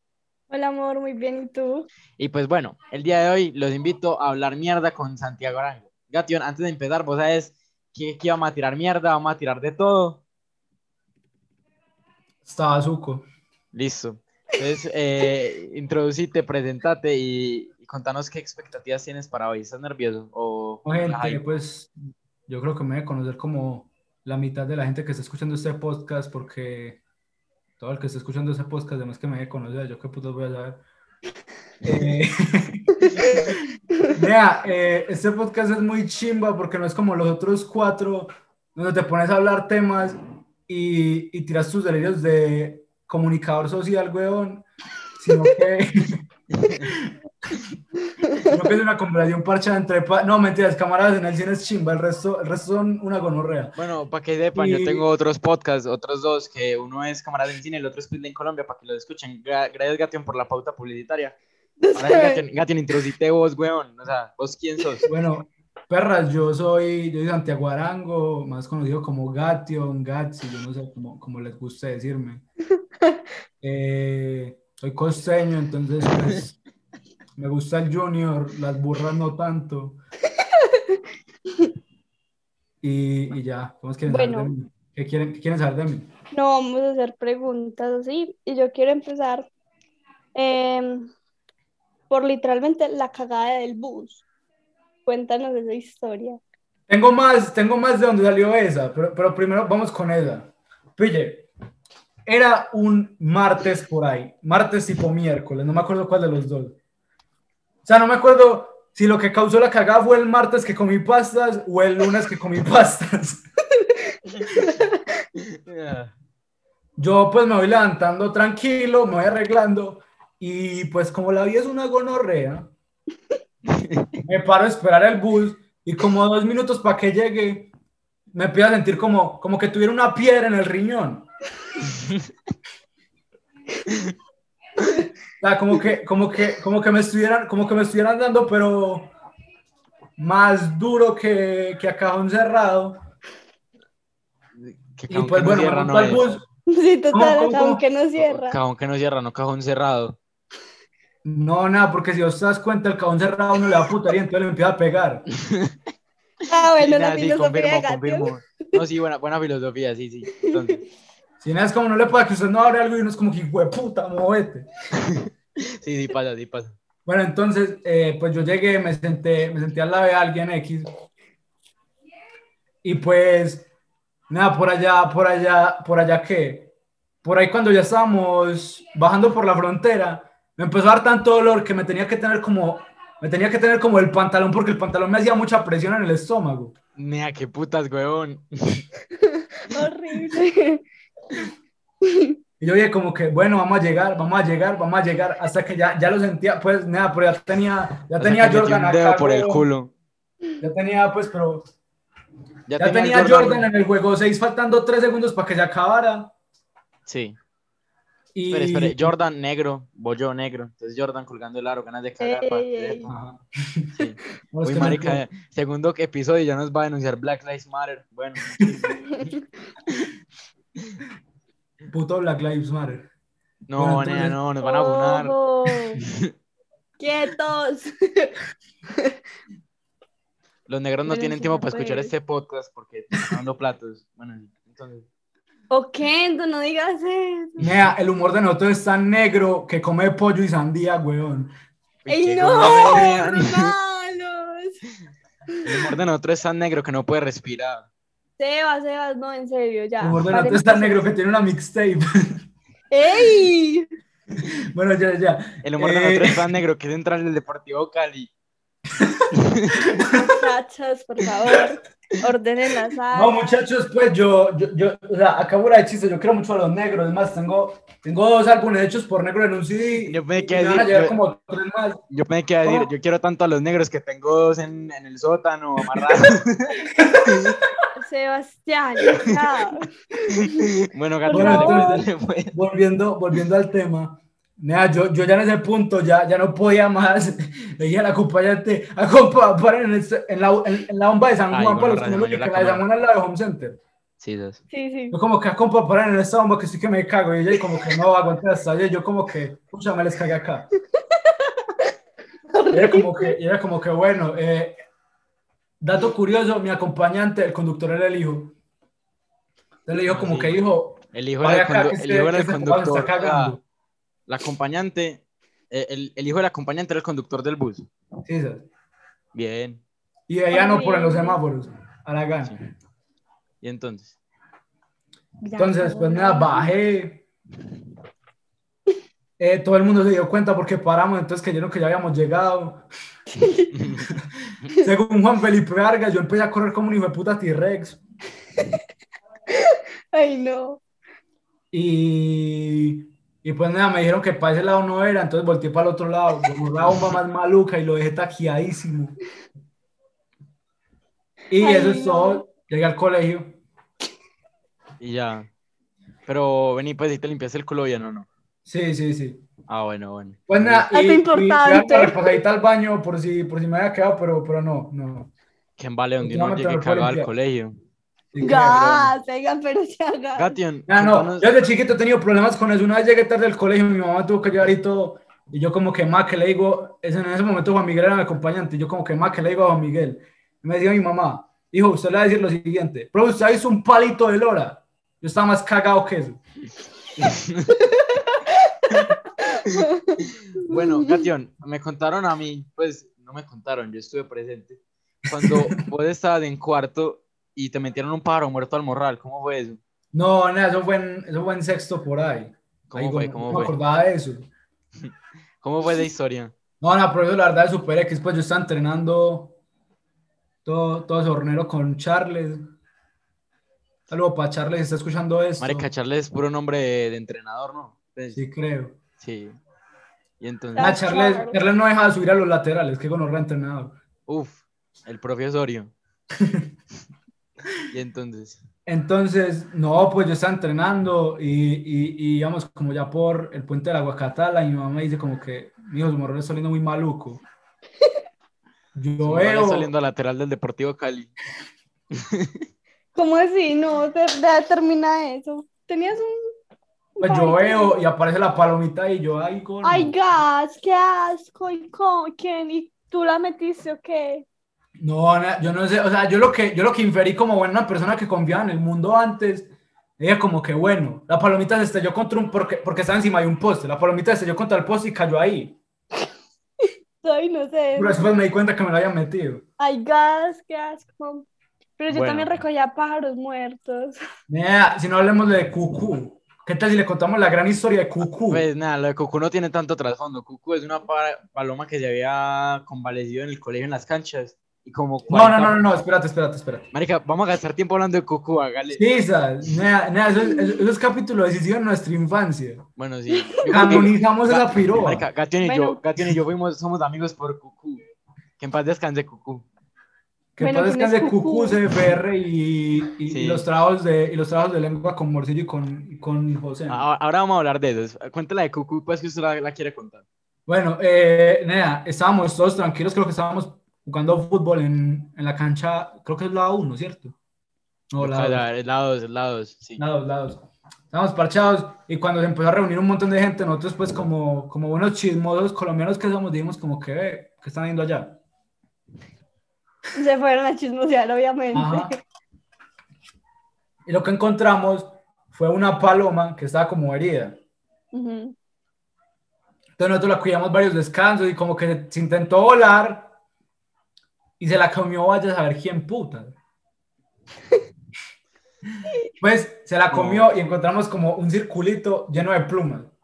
Hola amor, muy bien, ¿y tú? Y pues bueno, el día de hoy los invito a hablar mierda con Santiago Arango. Gatión, antes de empezar, vos sabes que aquí vamos a tirar mierda, vamos a tirar de todo. Estaba Zuko. Listo. Entonces, eh, introducite, presentate y, y contanos qué expectativas tienes para hoy. ¿Estás nervioso? O, Bueno, gente, Ay, pues yo creo que me voy a conocer como la mitad de la gente que está escuchando este podcast, porque todo el que está escuchando este podcast, además que me voy a conocer, yo qué puto voy a saber. Eh, Vea, eh, este podcast es muy chimba porque no es como los otros cuatro, donde te pones a hablar temas y, y tiras tus delirios de comunicador social, weón, sino que, sino que es una conversación parcha entre... pa- no, mentiras, camaradas en el cine es chimba, el resto, el resto son una gonorrea. Bueno, para que sepan, yo Y- tengo otros podcasts, otros dos, que uno es Camarada en Cine, el otro es Pilde en Colombia, para que lo escuchen. Gra- Gracias, Gatión, por la pauta publicitaria. Ahora sí, Gatión, Gatión, introducite vos, weón. O sea, vos quién sos. Bueno, perras, yo soy, yo soy Santiago Arango, más conocido como Gation, Gatsi, yo no sé cómo, cómo les guste decirme. Eh, soy costeño, entonces pues, me gusta el junior, las burras no tanto. Y, y ya, ¿cómo es que quieren saber Bueno. de mí? ¿Qué quieren, qué quieren saber de mí? No vamos a hacer preguntas así y yo quiero empezar em, por literalmente la cagada del bus. Cuéntanos esa historia. Tengo más, tengo más de donde salió esa, pero, pero primero vamos con esa. Pille, era un martes por ahí, martes tipo miércoles, no me acuerdo cuál de los dos. O sea, no me acuerdo si lo que causó la cagada fue el martes que comí pastas o el lunes que comí pastas. Yo pues me voy levantando tranquilo, me voy arreglando y pues como la vida es una gonorrea, me paro a esperar el bus y como dos minutos para que llegue, me empiezo a sentir como, como que tuviera una piedra en el riñón. O sea, como que, como que, como que me estuvieran, como que me estuvieran dando, pero más duro que, que a cajón cerrado. Que Y cajón pues que no bueno, me cierra, monto no al es. bus. Sí, total, ¿Cómo, cómo, cómo? aunque no cierra. Cajón que no cierra, no cajón cerrado. No, nada, porque si vos te das cuenta, el cajón cerrado no le da putería, entonces le empieza a pegar. Ah, bueno, Sí, la nada, sí, filosofía de confirmo, Gatión. confirmo. No, sí, buena, buena filosofía, sí, sí. Entonces, Si nada, es como no le pueda que usted no abre algo y uno es como que, puta, movete. sí, sí, pasa, sí, pasa. Bueno, entonces, eh, pues yo llegué, me senté, me senté al lado de alguien X. Y pues, nada, por allá, por allá, por allá que, por ahí cuando ya estábamos bajando por la frontera, me empezó a dar tanto dolor que me tenía que tener como, me tenía que tener como el pantalón porque el pantalón me hacía mucha presión en el estómago. Mira, qué putas, weón. Horrible. Y yo dije como que, bueno, vamos a llegar, vamos a llegar, vamos a llegar, hasta que ya, ya lo sentía, pues nada, pero ya tenía, ya O sea, tenía que metí Jordan un dedo acá, por el weón. culo. ya tenía, pues, pero Ya, Ya tenía el Jordan, en el juego 6 faltando 3 segundos para que se acabara. Sí. Y... Espere, espere, Jordan negro, bollo negro. Entonces Jordan colgando el aro, ganas de cagar. Ey, pa. ey, ey. Ajá. Sí. Bueno, Uy, es que no marica, entiendo. segundo episodio ya nos va a denunciar Black Lives Matter. Bueno, eh. Puto Black Lives Matter. no, Bueno, nena, entonces- no, nos van a abonar. Oh. Quietos. Los negros no Pero pues- tienen sí, tiempo no para escuchar puedes. este podcast porque están dando platos. Bueno, entonces. Ok, Kendo, no digas eso. Nea, el humor de nosotros es tan negro que come pollo y sandía, weón. Uy, ¡Ey, qué no! gonorrea. ¡Regalos! El humor de nosotros es tan negro que no puede respirar. Sebas, Sebas, no, en serio, ya. El humor de paremos. nosotros es tan negro que tiene una mixtape. ¡Ey! bueno, ya, ya. El humor de Eh. nosotros es tan negro que es entrar en el Deportivo Cali. Muchachos, por favor, ordenen la sala. No, muchachos, pues yo, yo, yo, o sea, acabo la de chiste, yo creo mucho a los negros. Es más, tengo, tengo dos álbumes hechos por negro en un CD. Yo pensé y que me van a decir- llegar yo- como tres más. Yo pensé que iba a decir, ¿Cómo? yo quiero tanto a los negros que tengo dos en, en el sótano amarrados. Sebastián, ya. bueno, Por gato, favor. pues. Volviendo, volviendo al tema, Nea, yo, yo ya en ese punto ya, ya no podía más. Le dije al acompañante, a compa, paren en, este- en la, en, en la bomba de San Ay, Juan para los gonorrea, que no lo se me ubican, dio la la de San cámara. Juan al lado de Home Center. Sí, dos. Sí, sí. Yo como que, a compa, paren en esta bomba que sí que me cago. Y ella como que no aguanté hasta allá. Y Yo como que, pucha, me les cagué acá. Y era como que, y era como que bueno, eh, dato curioso, mi acompañante, el conductor era el hijo. Entonces le dijo como que, hijo, El hijo vaya era el, acá condu- que el este- hijo era que el este papá se conductor. está La, cagando. la acompañante, eh, el, el hijo del acompañante era el conductor del bus. Sí, ¿sabes? Bien. Y ella no por los semáforos, a la gana. sí. Y entonces, Entonces, pues nada, bajé. Eh, todo el mundo se dio cuenta porque paramos, entonces creyeron que ya habíamos llegado. Según Juan Felipe Vargas, yo empecé a correr como un hijo de puta T-Rex. Ay, no. Y, y pues nada, me dijeron que para ese lado no era, entonces volteé para el otro lado, como la bomba más maluca y lo dejé taquiadísimo. Y Ay, eso es no. todo. Llegué al colegio. y ya. Pero vení, pues, si te limpias el culo, ya no, no. Sí, sí, sí. Ah, bueno, bueno. Pues nada, Dato y, y importante. fui a dar una repasadita al baño por si, por si me había quedado, pero, pero no, no. ¿Quién vale donde uno Últimamente llegue me fue cagado al limpiar. colegio? Sí, cabrón. Gas, oigan, pero ya gas. Gation, Ah, no, contanos- yo desde chiquito he tenido problemas con eso. Una vez llegué tarde al colegio, mi mamá tuvo que llevar y todo. Y yo, como que más que le digo, es- en ese momento Juan Miguel era mi acompañante. y Yo, como que más que le digo a Juan Miguel. Y me decía mi mamá, hijo, usted le va a decir lo siguiente: Pero usted hizo un palito de lora. Yo estaba más cagado que eso. Bueno, Gation, me contaron a mí, pues no me contaron, yo estuve presente. Cuando vos estabas en cuarto y te metieron un pájaro muerto al morral, ¿cómo fue eso? No, nada, eso fue en, eso fue en sexto por ahí. ¿Cómo Ahí, fue? no- ¿Cómo no me fue? acordaba de eso. ¿Cómo fue la historia? No, no, pero eso la verdad es super X, pues yo estaba entrenando todo, todo ese hornero con Charles. Saludo para Charles, si está escuchando esto. Marica, Charles es puro nombre de, de entrenador, ¿no? Pues, sí. Sí, creo. Y entonces, Ah, Ah, Charles, Charles. Charles no deja de subir a los laterales, que con entrenado. uff, el profesorio. y entonces, Entonces, no, pues yo estaba entrenando y, y, y íbamos como ya por el puente del Aguacatala y mi mamá me dice como que, mijo, su morrón está saliendo muy maluco. Yo Morral veo, saliendo a lateral del Deportivo Cali. ¿Cómo así? No, te- ya termina eso. Tenías un. pues yo veo y aparece la palomita y yo, ay, gordo. Ay, gas, qué asco. ¿Y cómo? ¿Quién? ¿Y tú la metiste o qué? No, na- yo no sé, o sea, yo lo que, yo lo que inferí como buena persona que confiaba en el mundo antes, ella como que bueno, la palomita se estrelló contra un, porque, porque estaba encima de un poste, la palomita se estrelló contra el poste y cayó ahí. Ay, no sé. Pero después me di cuenta que me lo habían metido. Ay, gas, qué asco. Pero yo Bueno. también recogía pájaros muertos. Nea, si no hablemos de Cucú, ¿qué tal si le contamos la gran historia de Cucú? Pues nada, lo de Cucú no tiene tanto trasfondo. Cucú es una pa- paloma que se había convalecido en el colegio en las canchas. Y como No, 40 no, no, no, no, espérate, espérate, espérate. Marica, vamos a gastar tiempo hablando de Cucú, hágale. Sí, esa, nea, nea, eso, es- eso es capítulo decisivo en nuestra infancia. Bueno, sí. Yo- Canonizamos Ga- esa piroa. Marica, Gatión y yo, Bueno. Gatión y yo fuimos, somos amigos por Cucú. Que en paz descanse Cucú. Que Bueno, entonces ¿quién que es de cucú, Cucú? CFR y, y, Sí. y los trabajos de, y los trabajos de lengua con Morcillo y con, y con José. A- Ah, Ahora vamos a hablar de eso. Cuéntela de Cucú, pues que usted la, la quiere contar. Bueno, eh, nea, estábamos todos tranquilos, creo que estábamos jugando fútbol en, en la cancha, creo que es la 1, ¿cierto? No, la O sea, 2. la- la dos, la dos, sí. Lados, lados. Estábamos parchados y cuando se empezó a reunir un montón de gente, nosotros pues como, como buenos chismosos colombianos que somos, dijimos como que, "Ve, ¿qué están yendo allá? Se fueron a chismosear, obviamente. Ajá. Y lo que encontramos fue una paloma que estaba como herida. Ujú. Entonces nosotros la cuidamos varios descansos y como que se intentó volar y se la comió vaya a saber quién puta. Pues se la comió y encontramos como un circulito lleno de plumas.